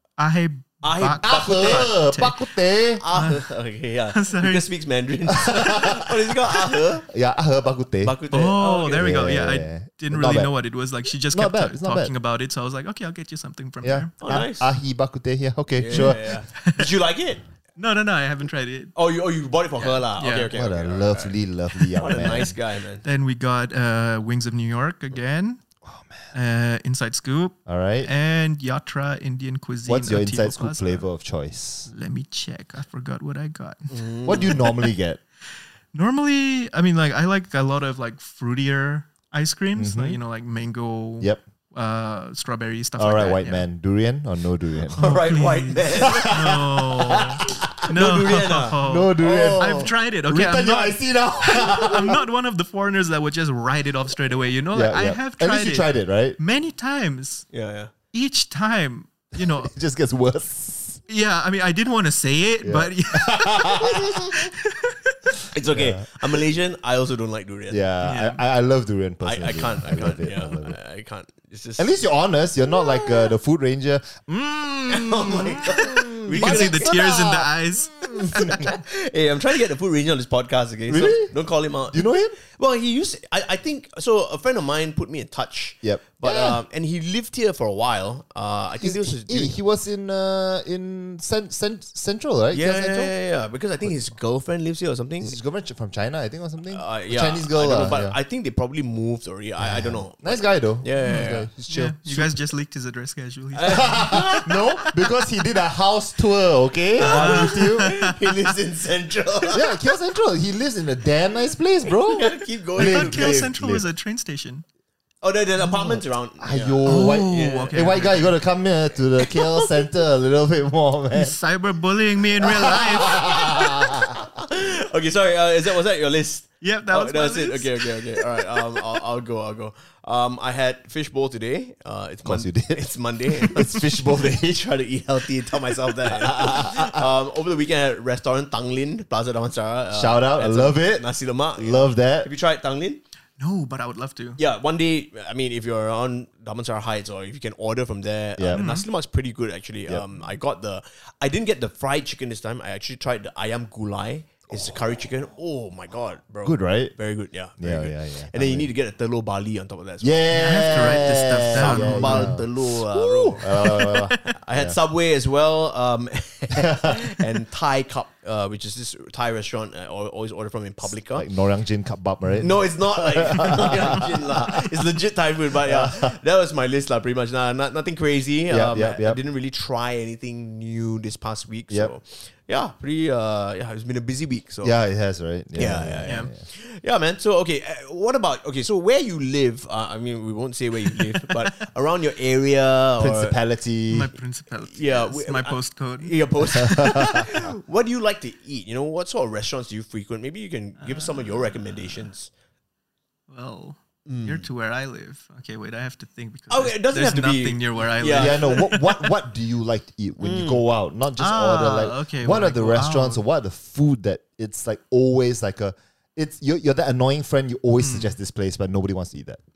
Ahe Bak- Bakute. Bakute. Ah, okay, yeah. sorry. Lucas speaks Mandarin. what is it called? Ah, Yeah, I heard Bakute. Bakute. Oh, there we go. Yeah, Yeah, yeah, I yeah. didn't Not really bad. know what it was like. She just Not kept bad. ta- It's not talking bad. about it, so I was like, okay, I'll get you something from Yeah. there. Oh, Ah- nice. Ahi Bakute here. Okay, Yeah, sure. yeah, yeah. Did you like it? No, no, no, I haven't tried it. Oh, you, oh, you bought it for her lah. Yeah. Okay, okay. What okay, a all right, all lovely, lovely young right. What a man. nice guy, man. Then we got uh, Wings of New York again. Oh man. Uh, Inside Scoop All right. and Yatra Indian Cuisine. What's your Ativo inside scoop Plaza. flavor of choice? Let me check. I forgot what I got. What do you normally get? Normally, I mean, like I like a lot of like fruitier ice creams, like, you know, like mango, Mm-hmm. Yep. uh, strawberry stuff. All like right, white that, yeah. man. Durian or no durian? All right, white man. No, no, durian, ah. no durian. I've tried it. Okay, Return I'm your IC not, now. I'm not one of the foreigners that would just write it off straight away. You know, like yeah, I yeah. have At tried least you it tried it, right? many times. Yeah, yeah. Each time, you know, It just gets worse. yeah. I mean, I didn't want to say it, but It's okay. I'm Malaysian. I also don't like durian. Yeah, Yeah. I, I, I love durian I, personally. I can't. I, love can't. it. yeah, I love it. I, I can't. It's just At least you're honest. You're not like uh, the food ranger. Oh my god. We you can see the Mother- tears in the eyes. Hey, I'm trying to get the food ranger on this podcast again. so Really? don't call him out. You know him? Well, he used. I, I think so. A friend of mine put me in touch. Yep. But Yeah. um, and he lived here for a while. Uh, I think this was. he, he was in uh, in cen- cen- Central, right? yeah, yeah, South yeah, Central? yeah, yeah. Because I think his girlfriend lives here or something. His girlfriend from China, I think, or something. Uh, A yeah, Chinese girl. I don't know, lah, but yeah. I think they probably moved already. I, I don't know. nice guy though. Yeah, yeah, Nice yeah. guy. He's chill. Yeah, you guys just leaked his address casually. no, because he did a house tour. Okay, I'm with you. he lives in Central. Yeah, Kill Central. He lives in a damn nice place, bro. Keep I going. thought Live, Kale live, Central live. was a train station. Oh, there, there's apartments around. Yeah. Ayo, white, yeah. hey, okay, white okay, guy, you gotta come here to the KL Center a little bit more, man. Cyberbullying me in real life. Okay, sorry. Uh, is that was that your list? Yep, that Oh, was my that's it. list. Okay, okay, okay. All right, um, I'll, I'll go. I'll go. Um, I had fish bowl today. Uh, it's of course you did. It's Monday. it's fishbowl day. Try to eat healthy. Tell myself that. um, over the weekend at restaurant Tanglin Plaza Damansara. Uh, Shout out, I had love some it. Nasi lemak. Yeah. Love that. Have you tried Tanglin? No, but I would love to. Yeah, one day. I mean, if you're on Damansara Heights or if you can order from there, Yeah. Mm-hmm. yeah, the nasi lemak's pretty good actually. Um, I got the, I didn't get the fried chicken this time. I actually tried the ayam gulai. It's a curry chicken. Oh my god, bro! Good, right? Very good, yeah. Very Yeah, good. yeah, yeah. And then you need to get a telur bali on top of that. as well. Yeah. I have to write this stuff down. Yeah, Sambal yeah. Uh, telur, ah, bro. I had Subway as well, um, and Thai cup uh, which is this Thai restaurant I al- always order from in Publica. Like Norang Jin Kebab, right? No, it's not like legit lah. It's legit Thai food, but yeah, that was my list lah. Pretty much, nah, not, nothing crazy. Yep, um, yep, I- I yep. didn't really try anything new this past week. Yep. So, yeah, pretty. Uh, yeah, it's been a busy week. So Yeah, it has, right? yeah, yeah, yeah, yeah. man. So okay, uh, what about okay? So where you live? Uh, I mean, we won't say where you live, but around your area or Principality. My principality. Yeah, yes, we- my I- postcode. your post. what do you like to eat? You know, what sort of restaurants do you frequent? Maybe you can give us some of your recommendations. Well, near to where I live. Okay, wait, I have to think because Mm. Oh, there's, it doesn't there's have to be- nothing near where I Yeah. live. Yeah, no. What, what what do you like to eat when you go out? Not just Hmm. Ah, order. Like, okay, what when are I the go restaurants out. or what are the food that it's like always like a. It's you're, you're that annoying friend. You always Hmm. suggest this place, but nobody wants to eat that.